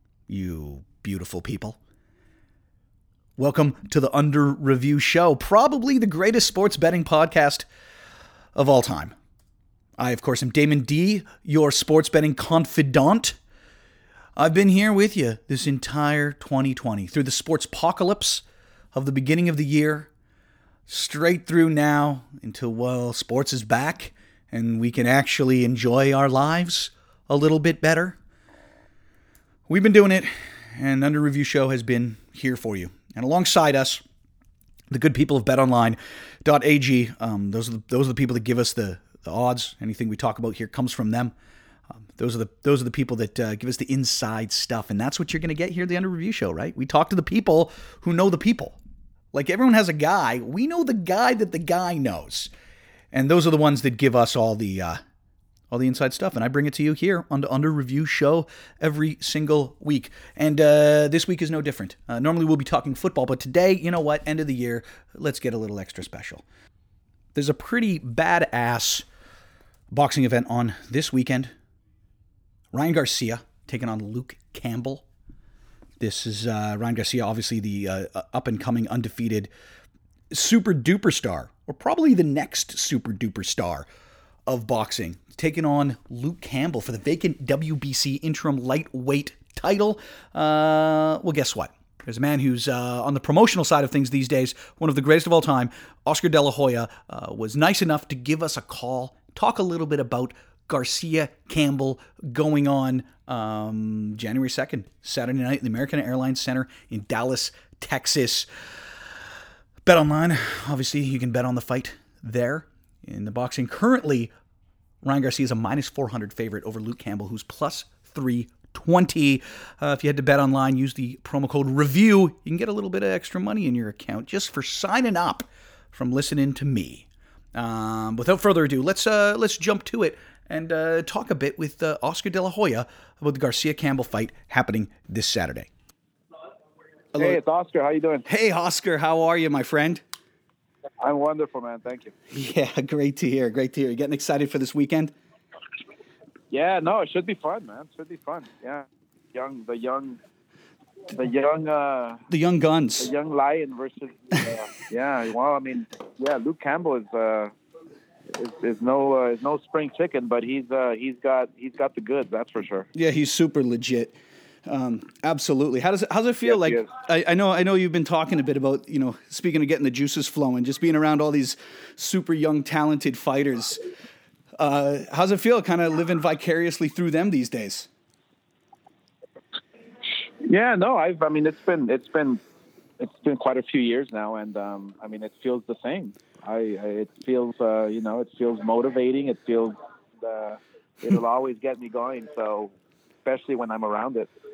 you beautiful people. Welcome to the Under Review Show, probably the greatest sports betting podcast of all time. I, of course, am Damon D, your sports betting confidant. I've been here with you this entire 2020 through the sports apocalypse of the beginning of the year, straight through now until, well, sports is back and we can actually enjoy our lives a little bit better. We've been doing it, and Under Review Show has been here for you. And alongside us, the good people of betonline.ag, um, those, are the, those are the people that give us the, the odds. Anything we talk about here comes from them. Um, those are the those are the people that uh, give us the inside stuff, and that's what you're going to get here at the Under Review Show, right? We talk to the people who know the people. Like everyone has a guy, we know the guy that the guy knows, and those are the ones that give us all the uh, all the inside stuff, and I bring it to you here on the Under Review Show every single week. And uh, this week is no different. Uh, normally we'll be talking football, but today, you know what? End of the year, let's get a little extra special. There's a pretty badass boxing event on this weekend. Ryan Garcia taking on Luke Campbell. This is uh, Ryan Garcia, obviously the uh, up and coming undefeated super duper star, or probably the next super duper star of boxing, taking on Luke Campbell for the vacant WBC interim lightweight title. Uh, well, guess what? There's a man who's uh, on the promotional side of things these days, one of the greatest of all time. Oscar De La Hoya uh, was nice enough to give us a call, talk a little bit about Garcia Campbell going on um, January 2nd, Saturday night, at the American Airlines Center in Dallas, Texas. Bet online, obviously, you can bet on the fight there in the boxing. Currently, Ryan Garcia is a minus 400 favorite over Luke Campbell, who's plus 320. Uh, if you had to bet online, use the promo code REVIEW. You can get a little bit of extra money in your account just for signing up from listening to me. Um, without further ado, let's uh, let's jump to it and uh, talk a bit with uh, Oscar De La Hoya about the Garcia Campbell fight happening this Saturday. Hello. Hey, it's Oscar. How you doing? Hey, Oscar. How are you, my friend? I'm wonderful, man. Thank you. Yeah, great to hear. Great to hear. You getting excited for this weekend? Yeah, no, it should be fun, man. It should be fun. Yeah, young, the young, the young, uh, the young guns, the young lion versus. Uh, yeah, well, I mean, yeah, Luke Campbell is. Uh, is, is no uh, is no spring chicken, but he's uh, he's got he's got the goods. That's for sure. Yeah, he's super legit. Um, absolutely. How does it, how does it feel? Yes, like I, I, know I know you've been talking a bit about you know speaking of getting the juices flowing, just being around all these super young, talented fighters. Uh, how's it feel, kind of living vicariously through them these days? Yeah, no, I've. I mean, it's been it's been it's been quite a few years now, and um, I mean, it feels the same. I, I it feels uh, you know it feels motivating. It feels uh, it'll always get me going. So especially when I'm around it.